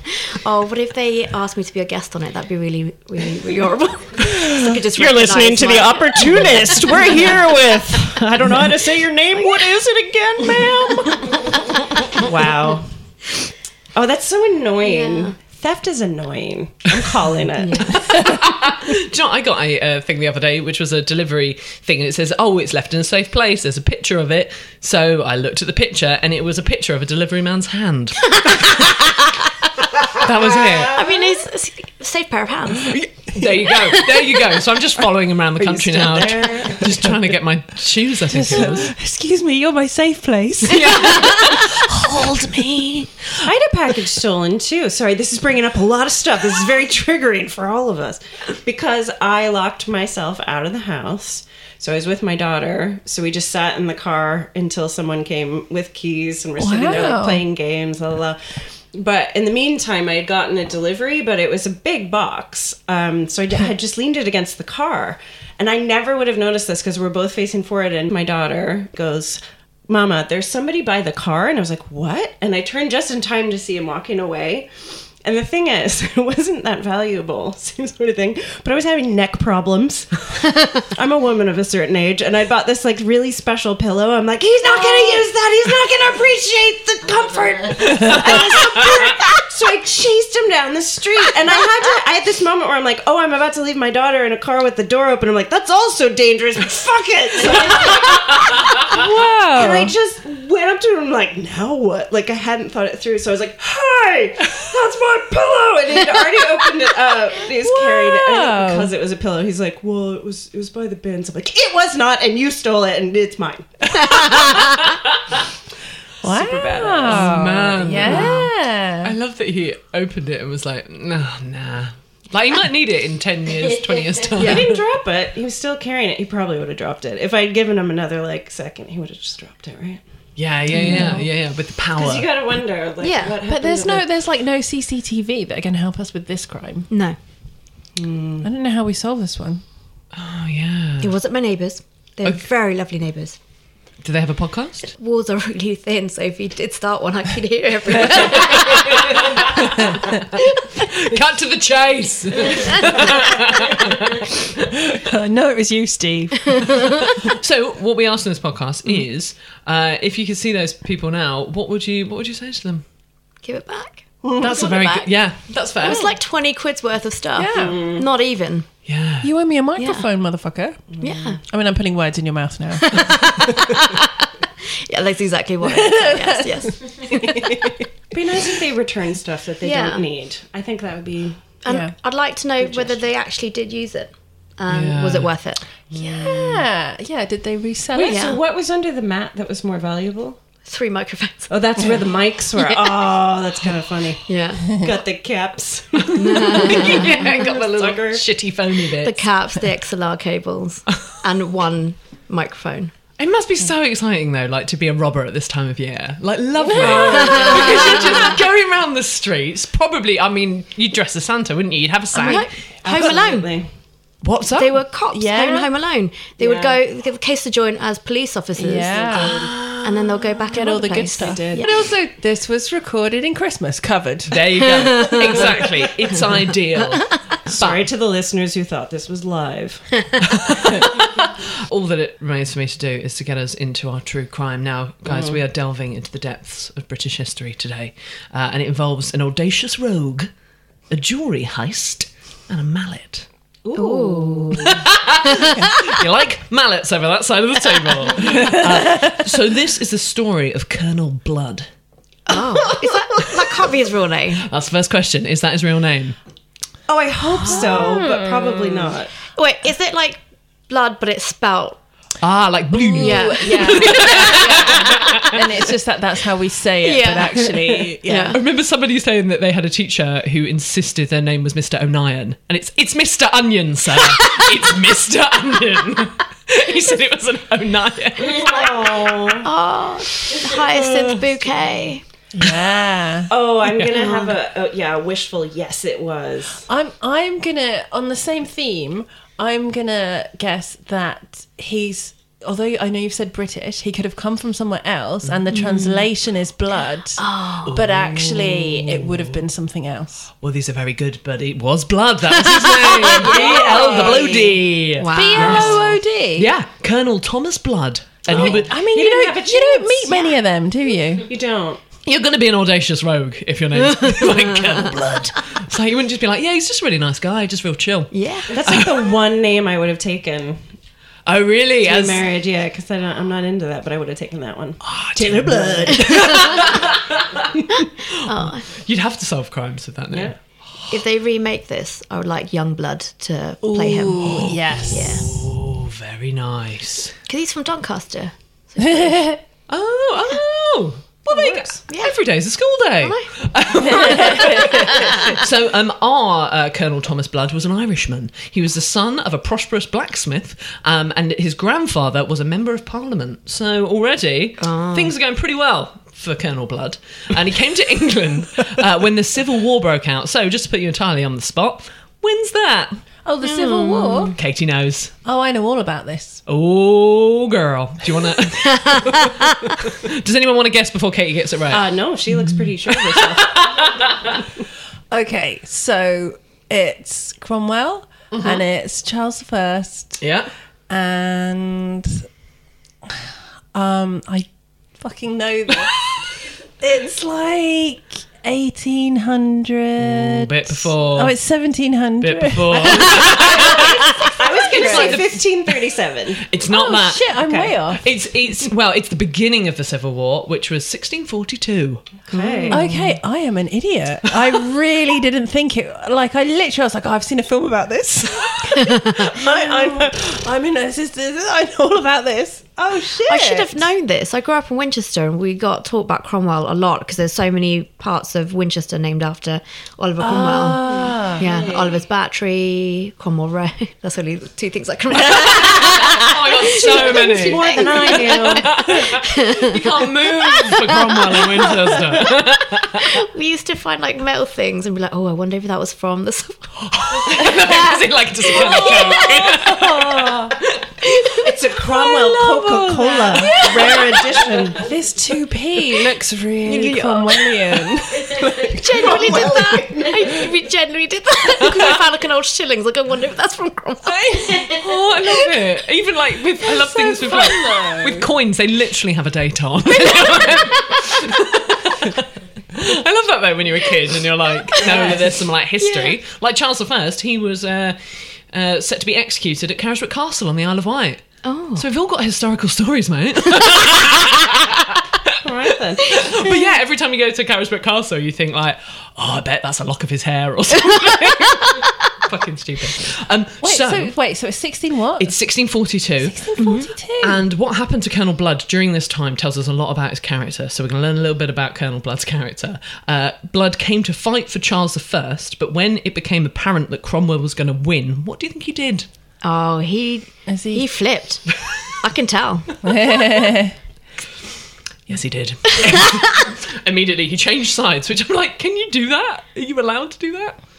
Oh, what if they asked me to be a guest on it? That'd be really, really, really horrible. So I could just You're listening recognise to The my- Opportunist. We're here with, I don't know how to say your name. What is it again, ma'am? wow. Oh, that's so annoying. Yeah. Theft is annoying. I'm calling it. Do you know, what? I got a uh, thing the other day, which was a delivery thing, and it says, "Oh, it's left in a safe place." There's a picture of it, so I looked at the picture, and it was a picture of a delivery man's hand. that was it. I mean, it's, it's a safe pair of hands. There you go. There you go. So I'm just following him around the country now, just trying to get my shoes. I think it was. Excuse me, you're my safe place. Hold me. I had a package stolen too. Sorry, this is bringing up a lot of stuff. This is very triggering for all of us because I locked myself out of the house. So I was with my daughter. So we just sat in the car until someone came with keys and we're sitting there like Wow. playing games, la la. la. But in the meantime, I had gotten a delivery, but it was a big box. Um, so I d- had just leaned it against the car. And I never would have noticed this because we're both facing forward. And my daughter goes, Mama, there's somebody by the car. And I was like, What? And I turned just in time to see him walking away. And the thing is, it wasn't that valuable, same sort of thing. But I was having neck problems. I'm a woman of a certain age, and I bought this like really special pillow. I'm like, he's not gonna use that. He's not gonna appreciate the comfort. and the support." so I chased him down the street, and I had to. I had this moment where I'm like, oh, I'm about to leave my daughter in a car with the door open. I'm like, that's also dangerous. but Fuck it. So I- Whoa. and I just went up to him like, now what? Like I hadn't thought it through, so I was like, "Hi, that's my pillow!" And he'd already opened it up. And he was carrying it and Wow. because it was a pillow. He's like, "Well, it was it was by the bins." I'm like, "It was not, and you stole it, and it's mine." wow. Super Oh, man. I Yeah. love that he opened it and was like, "Nah, nah." Like he might need it in ten years, twenty years time. He didn't drop it. He was still carrying it. He probably would have dropped it if I'd given him another like second. He would have just dropped it, right? Yeah, yeah, yeah, yeah, yeah. With the power. Because you gotta wonder, like, Yeah, what But happened there's to no, the- there's like no CCTV that can help us with this crime. No, I don't know how we solve this one. oh yeah. it wasn't my neighbours. They were very lovely neighbours. Do they have a podcast? Walls are really thin, so if you did start one, I could hear everything. Cut to the chase. I know it was you, Steve. So what we asked in this podcast is, uh, if you could see those people now, what would you what would you say to them? Give it back. That's a very back. good. Yeah, that's fair. It was like twenty quid's worth of stuff. Hmm. Hmm. Yeah. Mm. Not even. yeah. You owe me a microphone, motherfucker. Yeah. I mean, I'm putting words in your mouth now. Yeah, that's exactly what. It is. Yes, yes. It'd be nice if they return stuff that they Yeah. don't need. I think that would be. And Yeah. I'd like to know whether they actually did use it. Um, Yeah. Was it worth it? yeah. Yeah. Did they resell Wait, it? so Oh, Yeah. what was under the mat that was more valuable? Three microphones. Oh, that's where the mics were. Oh, that's kind of funny. Yeah. Got the caps. yeah, got the little Sucker. shitty phony bit. the caps, the XLR cables, and one microphone. It must be so exciting though, like to be a robber at this time of year. Like lovely. because you're just going around the streets, probably I mean, you'd dress as Santa, wouldn't you? You'd have a sack. Right? Home Alone. Absolutely. What's up? They were cops. Yeah. They were in Home Alone. They Yeah. would go give a case to join as police officers. Yeah. And then they'll go back Get and all the good place. stuff. did. And also, this was recorded in Christmas, covered. there you go. Exactly. It's ideal. Sorry to the listeners who thought this was live. All that it remains for me to do is to get us into our true crime. Now, guys, we are delving into the depths of British history today, uh, and it involves an audacious rogue, a jewellery heist, and a mallet. Ooh. you like mallets over that side of the table. Uh, so, this is the story of Colonel Blood. Oh, is that, that can't be his real name. That's the first question. Is that his real name? Oh, I hope so, but Hmm. probably not. Wait, is it like blood, but it's spout? Ah, like blue. Yeah, yeah, and it's just that that's how we say it, Yeah. but actually, yeah. I remember somebody saying that they had a teacher who insisted their name was Mr. O'Nion, and it's it's Mr. Onion, sir. it's Mr. Onion. he said it was an 09. Oh, hyacinth bouquet. Yeah. Oh, I'm gonna have a, a yeah a wishful. Yes, it was. I'm I'm gonna on the same theme. I'm gonna guess that he's. Although I know you've said British, he could have come from somewhere else, and the translation is blood. Mm. Oh. But actually, it would have been something else. Well, these are very good, but it was blood. That E was his name. B L Wow. B L O O D. Yeah, Colonel Thomas Blood. And he would, I mean, He you, didn't don't have a you don't chance. meet many of them, do you? You don't. you're going to be an audacious rogue if your name's like Colonel Blood. So you wouldn't just be like, yeah, he's just a really nice guy, just real chill. Yeah. That's like the one name I would have taken. Oh, really? As... As, Marriage, yeah, because I'm not into that, but I would have taken that one. Ah, Taylor Blood. Oh. You'd have to solve crimes with that name. Yeah. If they remake this, I would like Youngblood to play him. yes. Oh, very nice. Because he's from Doncaster. Oh, oh. Well, there you go. Every day's a school day. so, um, our uh, Colonel Thomas Blood was an Irishman. He was the son of a prosperous blacksmith, um, and his grandfather was a member of Parliament. So, already things are going pretty well for Colonel Blood. And he came to England uh, when the Civil War broke out. So, just to put you entirely on the spot, when's that? Oh, the Civil War. Katie knows. Oh, I know all about this. Oh, girl. Do you want to? Does anyone want to guess before Katie gets it right? Uh, no, she looks pretty sure of herself. Okay, so it's Cromwell and it's Charles the First yeah. and um I fucking know this. it's like 1800 bit before. Oh, it's 1700. bit before. I was gonna say 1537. it's not Oh, that. shit, I'm way off. It's it's well, it's the beginning of the Civil War, which was 1642. Okay. Okay, I am an idiot. I really didn't think it. Like, I literally I was like, oh, I've seen a film about this. I, I know. I'm in a sisters. I know all about this. Oh shit! I should have known this. I grew up in Winchester and we got taught about Cromwell a lot because there's so many parts of Winchester named after Oliver Cromwell. yeah, Oliver's Battery, Cromwell Road. That's only two things I can remember. Oh, I got so many. More than I knew. You can't move for Cromwell and Winchester. we used to find like metal things and be like, oh, I wonder if that was from the. Is it like just a kind of joke? It's a Cromwell Coca Cola rare edition. This 2P looks really Cromwellian. generally did that. I- we generally did that because I found like an old shillings. Like, I wonder if that's from Cromwell. Oh, I love it. Even like with, I love things with like, with coins. They literally have a date on. I love that though. When you're a kid and you're like, no, there's some like history. Like Charles I, he was uh, uh, set to be executed at Carisbrooke Castle on the Isle of Wight. Oh. So we've all got historical stories, mate. All right then. but yeah, every time you go to Carisbrooke Castle, you think like, oh, I bet that's a lock of his hair or something. Fucking stupid. Um, Wait, so, so, wait, so it's Mm-hmm. 16 what? it's 1642. 1642. And what happened to Colonel Blood during this time tells us a lot about his character. So we're going to learn a little bit about Colonel Blood's character. Uh, Blood came to fight for Charles I, but when it became apparent that Cromwell was going to win, what do you think he did? Oh, he Is he- he flipped. I can tell. Yes, he did. Immediately, he changed sides, which I'm like, can you do that? Are you allowed to do that?